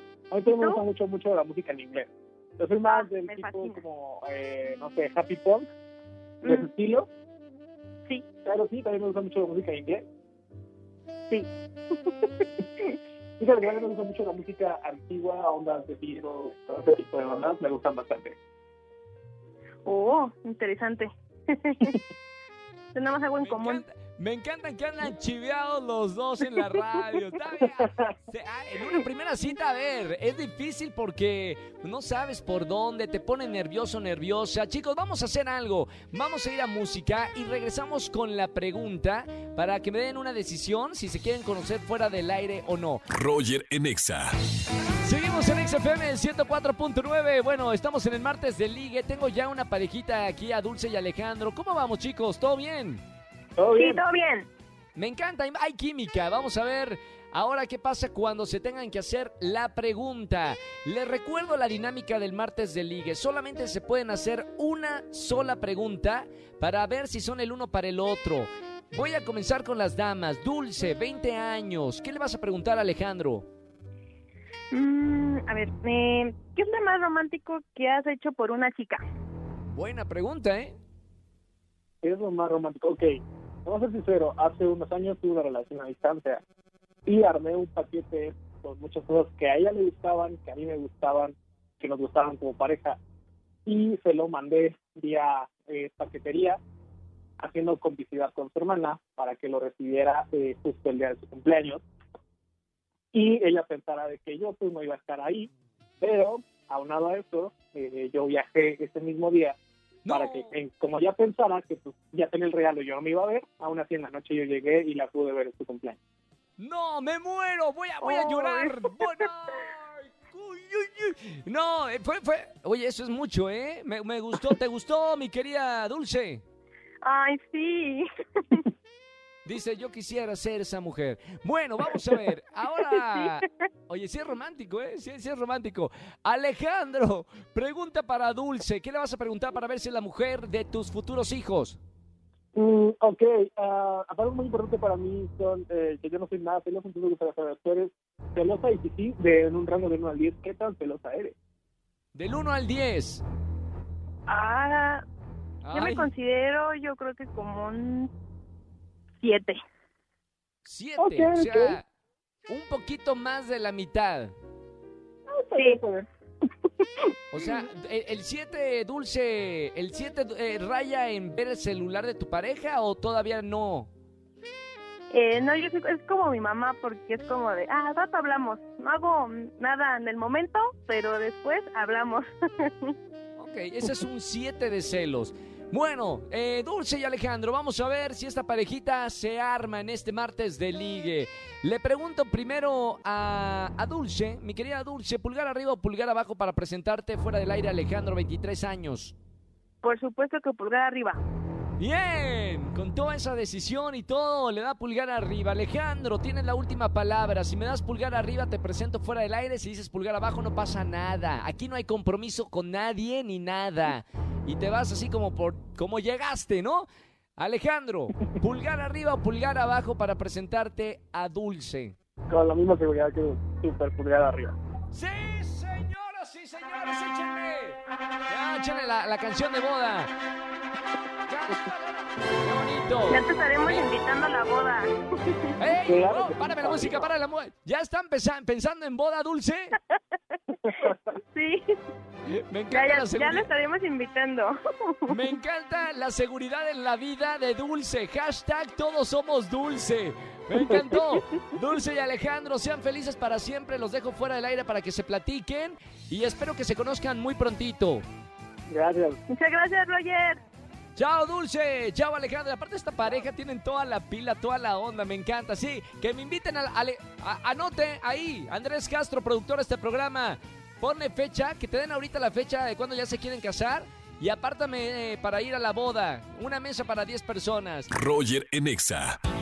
A mí también me gusta mucho, mucho la música en inglés. Yo soy más Ah, del me tipo fascina. como, eh, no sé, happy punk, de ese Mm. estilo. Sí. Pero sí, también me gusta mucho la música en inglés. Sí. Fíjate que a mí me gusta mucho la música antigua, ondas de Beatles, todo ese tipo de ondas, me gustan bastante. Oh, interesante. Tenemos algo en Me común. encanta, Me encantan que andan chiveados los dos en la radio. Está bien. Se- ah, En una primera cita, a ver, es difícil porque no sabes por dónde, te pone nervioso, nerviosa. Chicos, vamos a hacer algo. Vamos a ir a música y regresamos con la pregunta para que me den una decisión si se quieren conocer fuera del aire o no. Roger en Exa. Seguimos en XFM 104.9. Bueno, estamos en el martes de ligue. Tengo ya una parejita aquí a Dulce y Alejandro. ¿Cómo vamos, chicos? ¿Todo bien? ¿Todo Sí, todo bien. Me encanta, hay- química. Vamos a ver ahora qué pasa cuando se tengan que hacer la pregunta. Les recuerdo la dinámica del martes de ligue. Solamente se pueden hacer una sola pregunta para ver si son el uno para el otro. Voy a comenzar con las damas. Dulce, 20 años. ¿Qué le vas a preguntar a Alejandro? Mm, a ver, eh, ¿qué es lo más romántico que has hecho por una chica? Buena pregunta, ¿eh? Es lo más romántico. Ok, vamos a ser sinceros. Hace unos años tuve una relación a distancia y armé un paquete con muchas cosas que a ella le gustaban, que a mí me gustaban, que nos gustaban como pareja. Y se lo mandé vía eh, paquetería, haciendo complicidad con su hermana para que lo recibiera eh, justo el día de su cumpleaños. Y ella pensara de que yo pues no iba a estar ahí, pero aunado a eso, eh, yo viajé ese mismo día para No. que, como ya pensara que pues, ya tenía el regalo y yo no me iba a ver, aún así en la noche yo llegué y la pude ver en su cumpleaños. No, me muero, voy a, voy a Ay. llorar. Bueno, ay, uy, uy, uy. No, eh, fue, fue. Oye, eso es mucho, ¿eh? Me, me gustó, ¿te gustó, mi querida Dulce? Ay, sí. Dice, yo quisiera ser esa mujer. Bueno, vamos a ver. Ahora. Oye, sí es romántico, ¿eh? Sí, sí es romántico. Alejandro, pregunta para Dulce. ¿Qué le vas a preguntar para ver si es la mujer de tus futuros hijos? Mm, ok, ah, algo muy importante para mí son eh, que yo no soy nada celoso, entonces me gustaría saber, ¿tú eres celosa? Y si sí, de, en un rango de 1 al 10, ¿qué tan celosa eres? Del 1 al 10. Ah, yo me considero, yo creo que como un siete. siete. O sea, un poquito más de la mitad. Sí. O sea, el 7 dulce, ¿el 7 raya en ver el celular de tu pareja o todavía no? Eh, no, yo soy- es como mi mamá porque es como de, ah, rato hablamos. No hago nada en el momento, pero después hablamos. Ok, ese es un 7 de celos. Bueno, eh, Dulce y Alejandro, vamos a ver si esta parejita se arma en este martes de ligue. Le pregunto primero a, a Dulce, mi querida Dulce, pulgar arriba o pulgar abajo para presentarte fuera del aire, Alejandro, 23 años. Por supuesto que pulgar arriba. Bien, con toda esa decisión y todo, le da pulgar arriba. Alejandro, tienes la última palabra. Si me das pulgar arriba, te presento fuera del aire. Si dices pulgar abajo, no pasa nada. Aquí no hay compromiso con nadie ni nada. Y te vas así como por como llegaste, ¿no? Alejandro, pulgar arriba o pulgar abajo para presentarte a Dulce. Con la misma seguridad que súper pulgada arriba. Sí, señoras y señores, échenle. Ya, échenle la, la canción de boda. Qué bonito. Ya te estaremos invitando a la boda. ¡Ey! Claro no, sí, párame la música, para la música. ¿Ya están pensando en boda dulce? Sí, Me ya, encanta ya, la ya seguridad. lo estaremos invitando. Me encanta la seguridad en la vida de Dulce. Hashtag todos somos Dulce. Me encantó. Dulce y Alejandro, sean felices para siempre. Los dejo fuera del aire para que se platiquen y espero que se conozcan muy prontito. Gracias. Muchas gracias, Roger. Chao Dulce, chao Alejandro. Aparte esta pareja tienen toda la pila, toda la onda, me encanta. Sí, que me inviten Ale- a- anote ahí, Andrés Castro, productor de este programa. Ponle fecha, que te den ahorita la fecha de cuando ya se quieren casar y apártame eh, para ir a la boda. Una mesa para 10 personas. Roger en Exa.